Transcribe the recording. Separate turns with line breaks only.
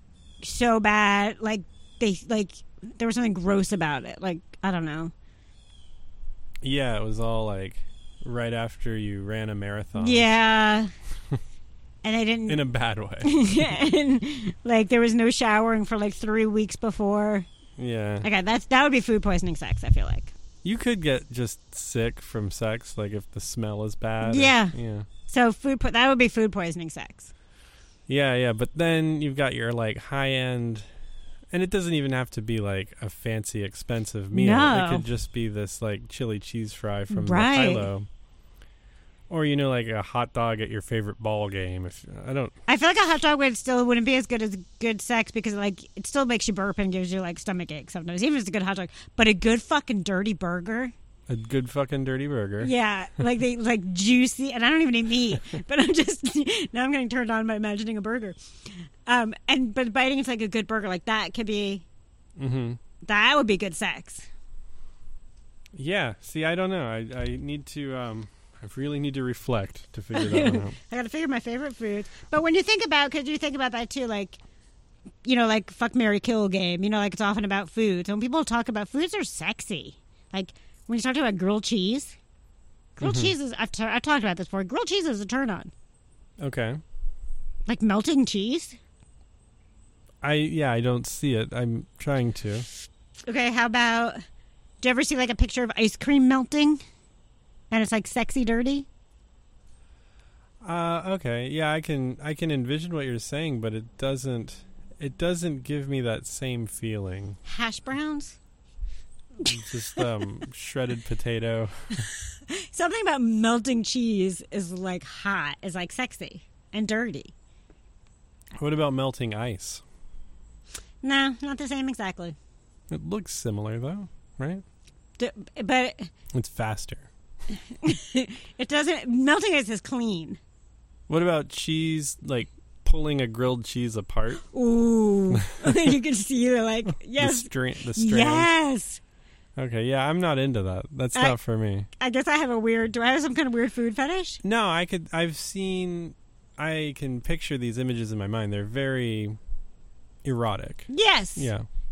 so bad, like they like there was something gross about it. Like I don't know.
Yeah, it was all like right after you ran a marathon.
Yeah. and they didn't.
In a bad way.
and, like there was no showering for like three weeks before.
yeah.
Okay, that's that would be food poisoning sex. I feel like.
You could get just sick from sex, like if the smell is bad. or-
Yeah.
yeah.
So food po- that would be food poisoning sex.
Yeah, yeah. But then you've got your like high end and it doesn't even have to be like a fancy expensive meal.
No.
It could just be this like chili cheese fry from
Right.
the Hilo. Or you know, like a hot dog at your favorite ball game. If I don't
I feel like a hot dog would still wouldn't be as good as good sex because like it still makes you burp and gives you like stomach ache sometimes, even if it's a good hot dog. But a good fucking dirty burger,
a good fucking dirty burger.
yeah, like they like juicy, and I don't even eat meat, but I'm just now I'm getting turned on by imagining a burger. Um, and but biting into like a good burger like that could be
Mm-hmm.
that would be good sex.
Yeah. See, I don't know. I, I need to. Um, I really need to reflect to figure that one out.
I got to figure my favorite foods. But when you think about, because you think about that too, like, you know, like fuck Mary Kill game, you know, like it's often about foods. When people talk about foods, are sexy. Like when you start talking about grilled cheese, grilled cheese is, I've, t- I've talked about this before, grilled cheese is a turn on.
Okay.
Like melting cheese.
I yeah. I don't see it. I'm trying to.
Okay, how about, do you ever see like a picture of ice cream melting? And it's like sexy dirty?
Uh, okay. Yeah. I can. I can envision what you're saying, but it doesn't. It doesn't give me that same feeling.
Hash browns?
It's just um, shredded potato.
Something about melting cheese is like hot, is like sexy and dirty.
What about melting ice?
No, not the same exactly.
It looks similar though, right?
D- But
It's faster.
it doesn't. Melting ice is clean.
What about cheese? Like pulling a grilled cheese apart.
Ooh, you can see they're like yes,
The, stra- the strand.
yes.
Okay. Yeah. I'm not into that. That's
I-
not for me.
I guess I have a weird. Do I have some kind of weird food fetish?
No, I could. I've seen. I can picture these images in my mind. They're very erotic.
Yes.
Yeah.